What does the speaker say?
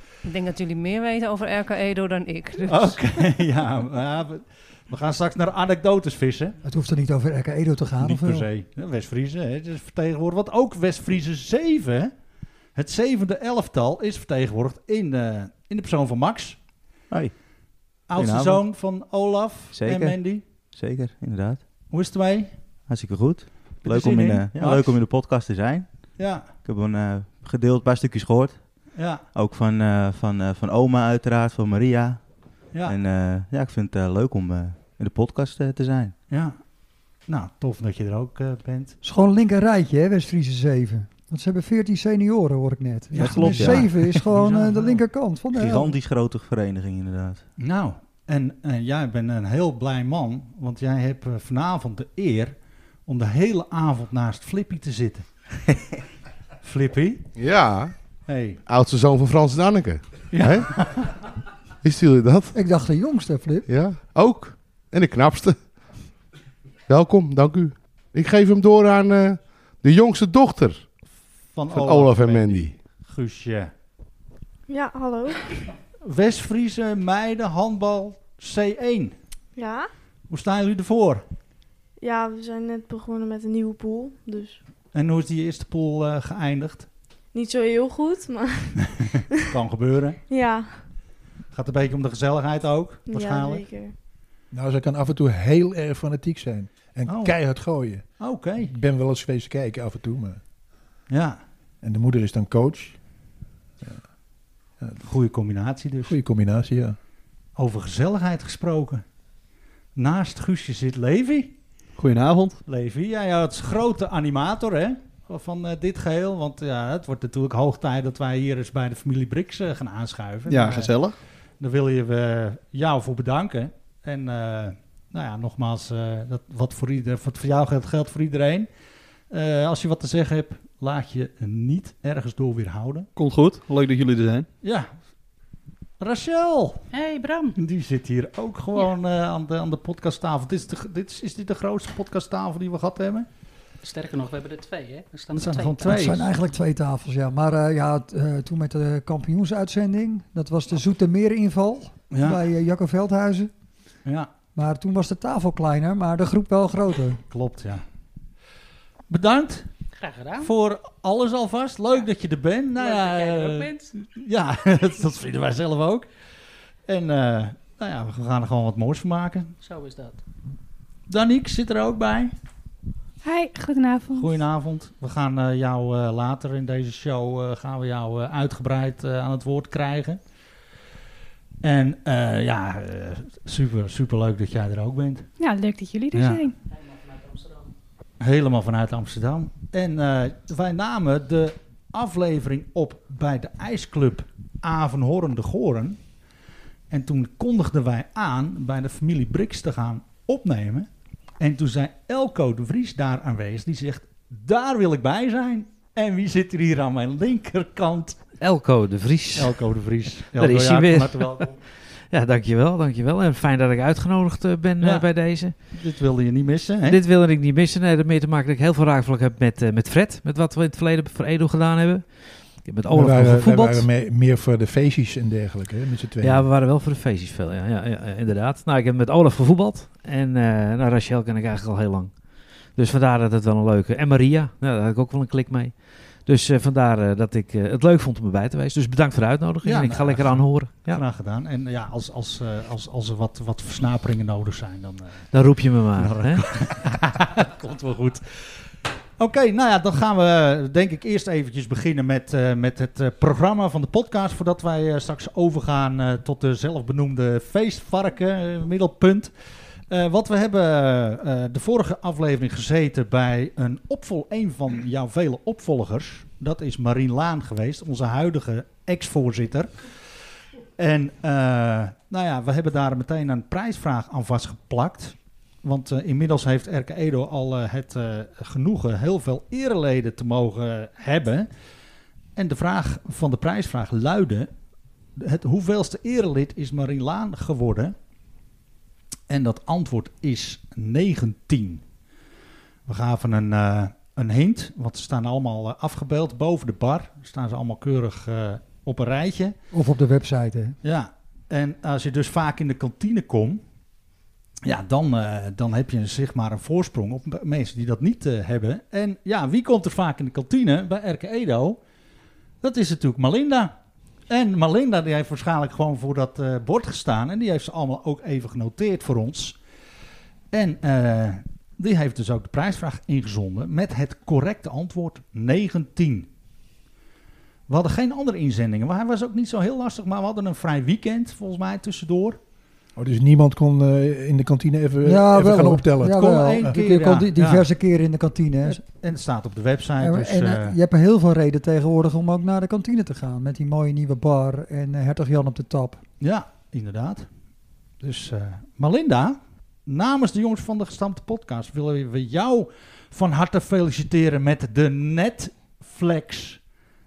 ik denk dat jullie meer weten over RK Edo dan ik. Dus. Oké, ja. maar we, we gaan straks naar anekdotes vissen. Het hoeft er niet over RK Edo te gaan, Niet of per wel? se. Ja, West-Friese, hè, het is vertegenwoordigd. Want ook West-Friese 7, het zevende elftal, is vertegenwoordigd in, eh, in de persoon van Max. Hoi. Oudste Goedenavond. zoon van Olaf Zeker. en Mandy. Zeker, inderdaad. Hoe is het ermee? Hartstikke goed. er Leuk zin om, in, in, de, ja, Max? leuk om in de podcast te zijn. Ja, Ik heb een eh, gedeeld paar stukjes gehoord. ja, Ook van, eh, van, eh, van oma uiteraard, van Maria. ja. En eh, ja, ik vind het eh, leuk om eh, in de podcast eh, te zijn. ja. Nou, tof dat je er ook eh, bent. Het is gewoon een linker rijtje, hè, West-Friese 7. Want ze hebben 14 senioren, hoor ik net. Ja, klopt, Dus ja. 7 is gewoon Bizar, eh, de ja. linkerkant van de Gigantisch grote vereniging inderdaad. Nou, en, en jij bent een heel blij man, want jij hebt eh, vanavond de eer om de hele avond naast Flippy te zitten. Flippy? Ja, Hey. oudste zoon van Frans en Anneke. Hè? Wisten jullie dat? helft. Ik dacht de jongste, Flip. Ja, ook. En de knapste. Welkom, dank u. Ik geef hem door aan eh, de jongste dochter Van, van Olaf en Mandy. Guusje. Ja, hallo. West-Friese meiden handbal C1. Ja? Hoe staan jullie ervoor? Ja, we zijn net begonnen met een nieuwe pool, dus En hoe is die eerste pool eh, geëindigd? niet zo heel goed, maar Kan gebeuren. ja. Gaat een beetje om de gezelligheid ook, waarschijnlijk. Ja, zeker. Nou, zij kan af en toe heel erg fanatiek zijn en Oh. keihard gooien. Oké. Ik ben wel eens geweest kijken af en toe, maar... Ja, En de moeder is dan coach. goede combinatie dus. Goede combinatie, ja. Over gezelligheid gesproken. Naast Guusje zit Levi. Goedenavond. Levi, jij ja, het grote animator hè, van eh, dit geheel. Want ja, het wordt natuurlijk hoog tijd dat wij hier eens bij de familie Brix eh, gaan aanschuiven. Ja, Maar, eh, gezellig. Dan willen we jou voor bedanken. En eh, nou ja, nogmaals, eh, dat wat, voor ieder, wat voor jou geldt, geldt voor iedereen. Eh, als je wat te zeggen hebt, laat je niet ergens door weerhouden. Komt goed. Leuk dat jullie er zijn. Ja, Rachel! Hey Bram. Die zit hier ook gewoon eh, aan, de, aan de podcasttafel. Dit is, de, dit is, is dit de grootste podcasttafel die we gehad hebben? Sterker nog, we hebben er twee, hè? Er staan Dat er zijn er gewoon twee. twee. Het zijn eigenlijk twee tafels, ja. Maar eh, ja, t- eh, toen met de kampioensuitzending, dat was de Zoetermeer-inval Ja. bij eh, Jacco Veldhuizen. Ja, Maar toen was de tafel kleiner, maar de groep wel groter. klopt, ja. Bedankt Graag gedaan. voor alles alvast. Leuk dat je er bent. Nou Leuk ja, dat jij er ook eh, bent. Ja, dat, dat vinden wij zelf ook. En eh, nou ja, we gaan er gewoon wat moois van maken. Zo is dat. Danique zit er ook bij. Hi, goedenavond. Goedenavond. We gaan eh, jou eh, later in deze show eh, gaan we jou eh, uitgebreid eh, aan het woord krijgen. En eh, ja, eh, super, super leuk dat jij er ook bent. Ja, leuk dat jullie er Ja. zijn. Helemaal vanuit Amsterdam. En eh, wij namen de aflevering op bij de ijsclub Avenhoorn de Goren. En toen kondigden wij aan bij de familie Brix te gaan opnemen. En toen zei Elko de Vries daar aanwezig. Die zegt, daar wil ik bij zijn. En wie zit er hier aan mijn linkerkant? Elko de Vries. Elko de Vries. Daar is ja, hij van weer. harte welkom. Ja, dankjewel, dankjewel. En fijn dat ik uitgenodigd eh, ben eh, Ja. bij deze. Dit wilde je niet missen, hè? Dit wilde ik niet missen. Nee, dat heeft mee te maken dat ik heel veel raakvlak heb met, eh, met Fred. Met wat we in het verleden voor Edo gedaan hebben. Ik heb met We Olaf nog waren, we gevoetbald. waren mee- meer voor de feestjes en dergelijke, hè, met z'n tweeën. Oh, Ja, we waren wel voor de feestjes veel, ja, ja, ja, inderdaad. Nou, ik heb met Olaf gevoetbald en eh nou, Rachel ken ik eigenlijk al heel lang. Dus vandaar dat het wel een leuke... En Maria, nou, daar had ik ook wel een klik mee. Dus eh, vandaar eh, dat ik eh, het leuk vond om erbij te wezen. Dus bedankt voor de uitnodiging en ik ga nou, lekker graag- aanhoren. Ja, Graag gedaan. En ja, als, als, eh, als, als er wat, wat versnaperingen nodig zijn, dan... eh, dan roep je me maar. Dan- hè? Komt wel goed. Oké, nou ja, dan gaan we denk ik eerst eventjes beginnen met, eh, met het eh, programma van de podcast. Voordat wij eh, straks overgaan eh, tot de zelfbenoemde feestvarken, eh, middelpunt. Eh, wat we hebben eh, de vorige aflevering gezeten bij een, opvol, een van jouw vele opvolgers. Dat is Marien Laan geweest, onze huidige ex-voorzitter. En eh, nou ja, we hebben daar meteen een prijsvraag aan vastgeplakt. Want eh, inmiddels heeft Erke Edo al eh, het eh, genoegen heel veel ereleden te mogen hebben. En de vraag van de prijsvraag luidde: het hoeveelste erelid is Marie Laan geworden? En dat antwoord is 19. We gaven een, eh, een hint, want ze staan allemaal eh, afgebeeld boven de bar. Staan ze allemaal keurig eh, op een rijtje. Of op de website, hè. Ja, en als je dus vaak in de kantine komt, ja, dan, eh, dan heb je zeg maar een voorsprong op m- mensen die dat niet eh, hebben. En ja, wie komt er vaak in de kantine bij Erke Edo? Dat is natuurlijk Malinda. En Malinda die heeft waarschijnlijk gewoon voor dat eh, bord gestaan en die heeft ze allemaal ook even genoteerd voor ons. En eh, die heeft dus ook de prijsvraag ingezonden met het correcte antwoord 19. We hadden geen andere inzendingen. Maar hij was ook niet zo heel lastig. Maar we hadden een vrij weekend, volgens mij, tussendoor. Oh, dus niemand kon eh, in de kantine even, even wel, gaan hoor. optellen. Ja, kon wel. één Je keer, kon ja. di- diverse keren in de kantine. hè. En het staat op de website. En- dus, en eh, eh, je hebt er heel veel reden tegenwoordig om ook naar de kantine te gaan. Met die mooie nieuwe bar en eh, Hertog Jan op de tap. Ja, inderdaad. Dus eh, Malinda, namens de jongens van de gestampte podcast willen we jou van harte feliciteren met de Netflex